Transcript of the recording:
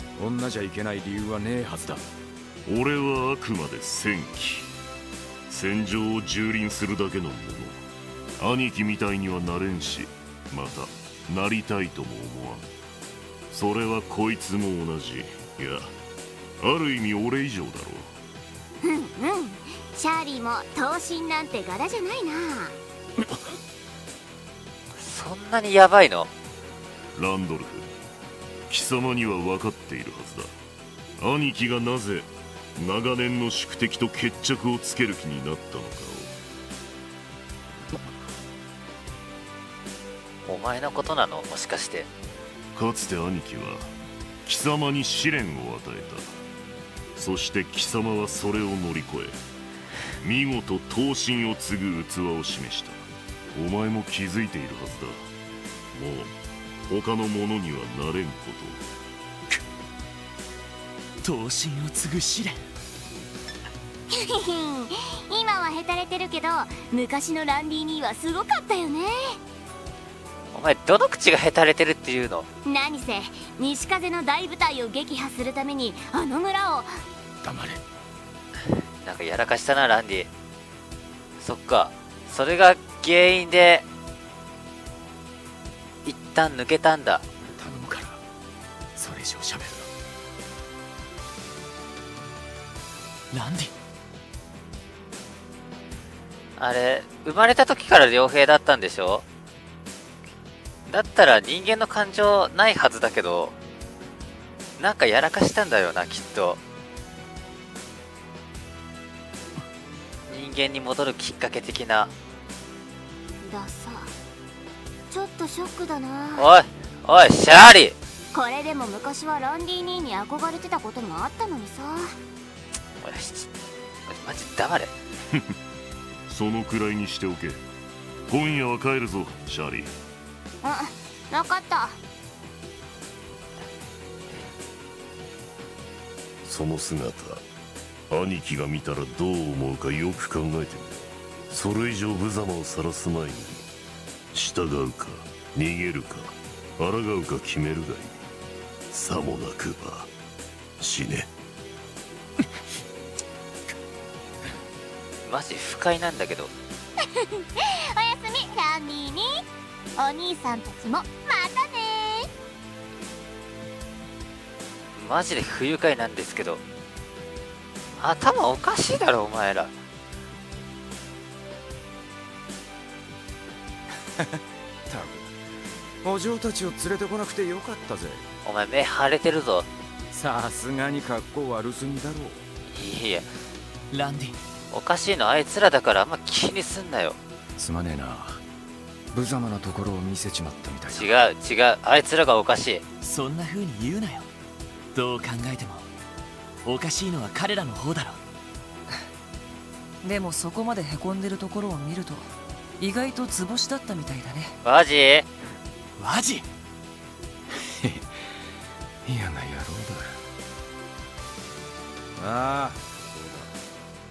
女じゃいけない理由はねえはずだ俺はあくまで戦機戦場を蹂躙するだけのもの。兄貴みたいにはなれんしまたなりたいとも思わん。それはこいつも同じ。いやある意味俺以上だろう。んうんシャーリーも刀身なんて柄じゃないな。そんなにやばいの？うランドルフ貴様には分かっているはずだ。兄貴がなぜ長年の宿敵と決着をつける気になったのかお前のことなの？もしかして。かつて兄貴は貴様に試練を与えた。そして貴様はそれを乗り越え見事刀身を継ぐ器を示した。お前も気づいているはずだ。もう他の者にはなれんことを。刀身を継ぐ試練 今はへたれてるけど昔のランディにはすごかったよね。お前、どの口がへたれてるっていうの？何せ西風の大部隊を撃破するためにあの村を。黙れ。なんかやらかしたな、ランディ。そっか。それが原因で、一旦抜けたんだ。頼むから。それ以上喋ランディ。あれ、生まれた時から良平だったんでしょ？だったら人間の感情ないはずだけど、なんかやらかしたんだよな、きっと。人間に戻るきっかけ的な。ださちょっとショックだな。おいおい、シャーリー！これでも昔はランディ兄に憧れてたこともあったのにさおい、しマジ黙れ。そのくらいにしておけ。今夜は帰るぞシャーリー。うん分かった。その姿兄貴が見たらどう思うかよく考えてみろ。それ以上無様を晒す前に従うか逃げるか抗うか決めるがいい。さもなくば死ねマジ不快なんだけど。おやすみランディにお兄さんたちもまたねマジで不愉快なんですけど。頭おかしいだろ、お前ら。たくお嬢たちを連れてこなくてよかったぜお前目腫れてるぞ。さすがに格好悪すぎだろいいや、ランディおかしいのあいつらだからあんま気にすんなよ。すまねえな。無様なところを見せちまったみたいだ。違う、違う。あいつらがおかしい。そんな風に言うなよ。どう考えても。おかしいのは彼らの方だろ でもそこまでへこんでるところを見ると意外と図星だったみたいだね。マジマジ嫌な野郎だ。ああ。そうだ